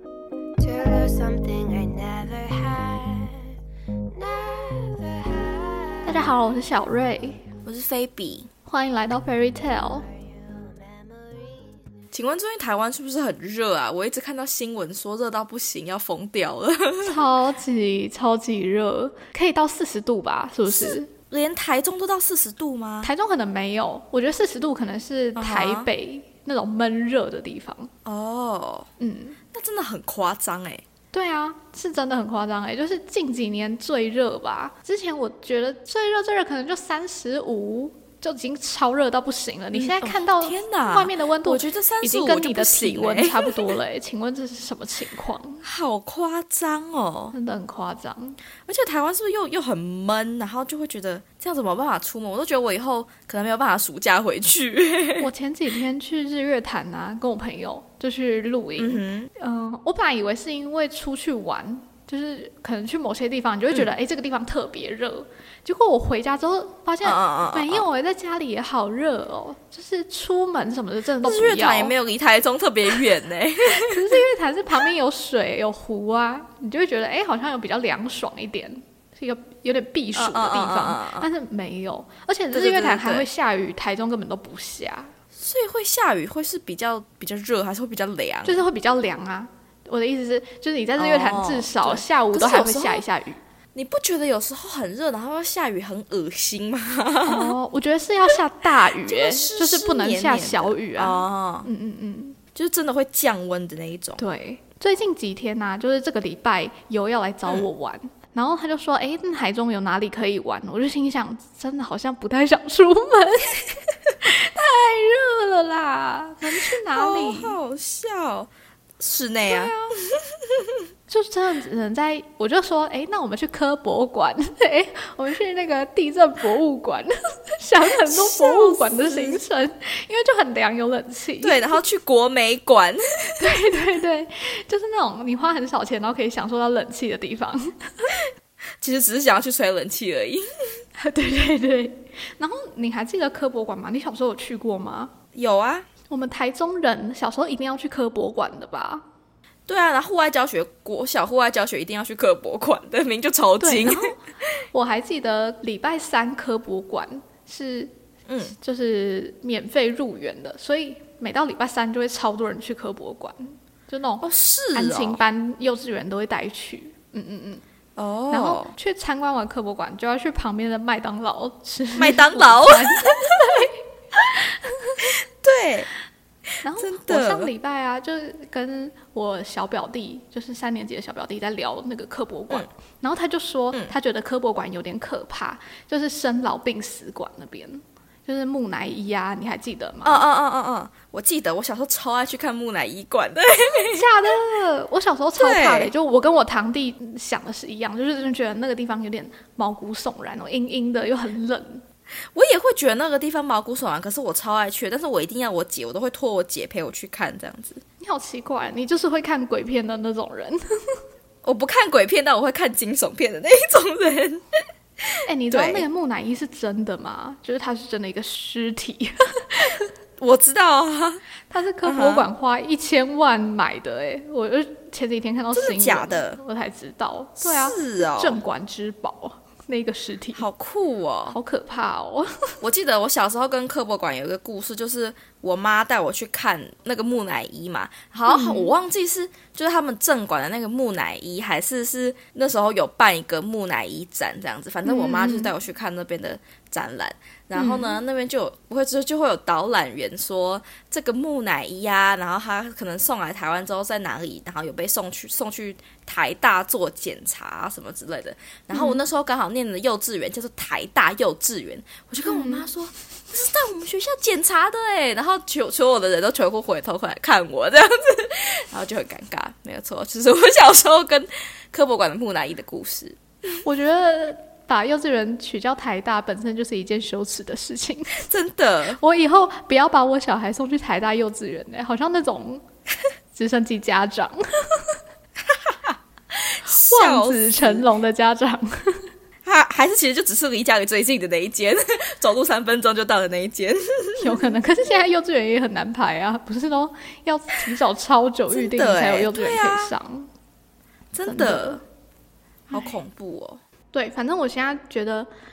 To lose something I never had. Never had. 大家好，我是小瑞，我是菲比。欢迎来到 Fairy Tale。请问最近台湾是不是很热啊？我一直看到新闻说热到不行，要疯掉了，超级超级热，可以到四十度吧？是不是？ 连台中都到四十度吗？台中可能没有，我觉得四十度可能是啊哈台北那种闷热的地方。哦，嗯，那真的很夸张哎。对啊，是真的很夸张哎，就是近几年最热吧。之前我觉得最热最热可能就三十五，就已经超热到不行了。你现在哦看到天哪，外面的温度我觉得三已十经五跟你的欸体温 差不多了哎，请问这是什么情况？好夸张哦。真的很夸张。而且台湾是不是又又很闷，然后就会觉得这样怎么办法出门？我都觉得我以后可能没有办法暑假回 去。我前几天去日月潭啊，跟我朋友就去露营，嗯嗯，我本来以为是因为出去玩，就是可能去某些地方，你就会嗯觉得哎、诶这个地方特别热。结果我回家之后发现、嗯嗯嗯没有哎、在家里也好热哦，就是出门什么的真的都但不是乐要。团也没有离台中特别远欸呢。可是日月潭是旁边有水有湖啊，你就会觉得哎、诶好像有比较凉爽一点，是一个有点避暑的地方。嗯嗯嗯嗯嗯嗯但是没有，而且对日对月对潭对还对会下雨，台中根本都不下。 所以会下雨，会是比较比较热，还是会比较凉？就是会比较凉啊。我的意思是，就是你在日月潭哦至少对下午可都是还有会时候下一下 雨。你不觉得有时候很热，然后又下雨很恶心吗？哦，我觉得是要下大 雨、会欸，湿就是不能下小雨啊。哦，嗯嗯嗯，就是真的会降温的那一种。对。最近几天呐、就是这个礼拜有要来找我玩，嗯然后他就说：“哎、那台中有哪里可以玩？”我就心想，真的好像不太想出 门，太热了啦，能去哪里？好好笑，室内啊，就真的只能在，我就说，哎、那我们去科博馆， 哎、我们去那个地震博物馆， 想很多博物馆的行程，因为就很凉，有冷气。对，然后去国美馆， 对 对对，就是那种你花很少钱，然后可以享受到冷气的地方。其实只是想要去吹冷气而已。对对对。然后你还记得科博馆吗？你小时候有去过吗？有啊，我们台中人小时候一定要去科博馆的吧？对啊，然后户外教学，国小户外教学一定要去科博馆的，名就超对，精然。后我还记得礼拜三科博馆是，嗯，就是免费入园的，所以每到礼拜三就会超多人去科博馆，就那种 哦，是安亲哦，班、幼稚园都会带去。嗯嗯嗯，哦，然后去参观完科博馆，就要去旁边的麦当劳 吃麦当劳午餐 对，然后真我的上礼拜啊，就是跟我小表弟，就是三年级的小表弟在聊那个科博馆，嗯然后他就说、他觉得科博馆有点可怕，就是生老病死馆那边，就是木乃伊啊，你还记得吗？嗯嗯嗯嗯嗯，我记得我小时候超爱去看木乃伊馆的。吓的！我小时候超怕的，对就我跟我堂弟想的是一样，就是真的觉得那个地方有点毛骨悚然哦，阴阴的又很冷。我也会觉得那个地方毛骨悚然，可是我超爱去，但是我一定要我姐，我都会托我姐陪我去看这样子。你好奇怪，你就是会看鬼片的那种人。 我不看鬼片，但我会看惊悚片的那一种人。 哎、你知道对那个木乃伊是真的吗？就是它是真的一个尸体。我知道啊，他是科博馆花一千万买的、欸，哎、我就前几天看到新真的闻，假的我才知道，对啊，是哦，镇馆之宝那个实体，好酷哦！好可怕 哦，我记得我小时候跟科博馆有一个故事，就是我妈带我去看那个木乃伊嘛，好，我忘记是就是他们镇馆的那个木乃伊，还是是那时候有办一个木乃伊展这样子，反正我妈就是带我去看那边的展览，然后呢，那边就有我会就就会有导览员说这个木乃伊啊，然后他可能送来台湾之后在哪里，然后有被送去送去台大做检查、啊什么之类的。然后我那时候刚好念的幼稚园叫做台大幼稚园，我就跟我妈说。这是在我们学校检查的哎，然后所所有的人都全部回头回来看我这样子，然后就很尴尬，没有错，就是我小时候跟科博馆的木乃伊的故事。我觉得。把幼稚园取叫台大本身就是一件羞耻的事情。真的，我以后不要把我小孩送去台大幼稚园呢、欸好像那种 直升机家长、望笑死子 成龙的家长。啊，他还是其实就只是离家里最近的那一间， 走路三分钟就到的那一间。有可能。可是现在幼稚园也很难排啊，不是都要提早超久预定真的欸才有幼稚园可以上？真的，真的好恐怖哦！对，反正我现在觉得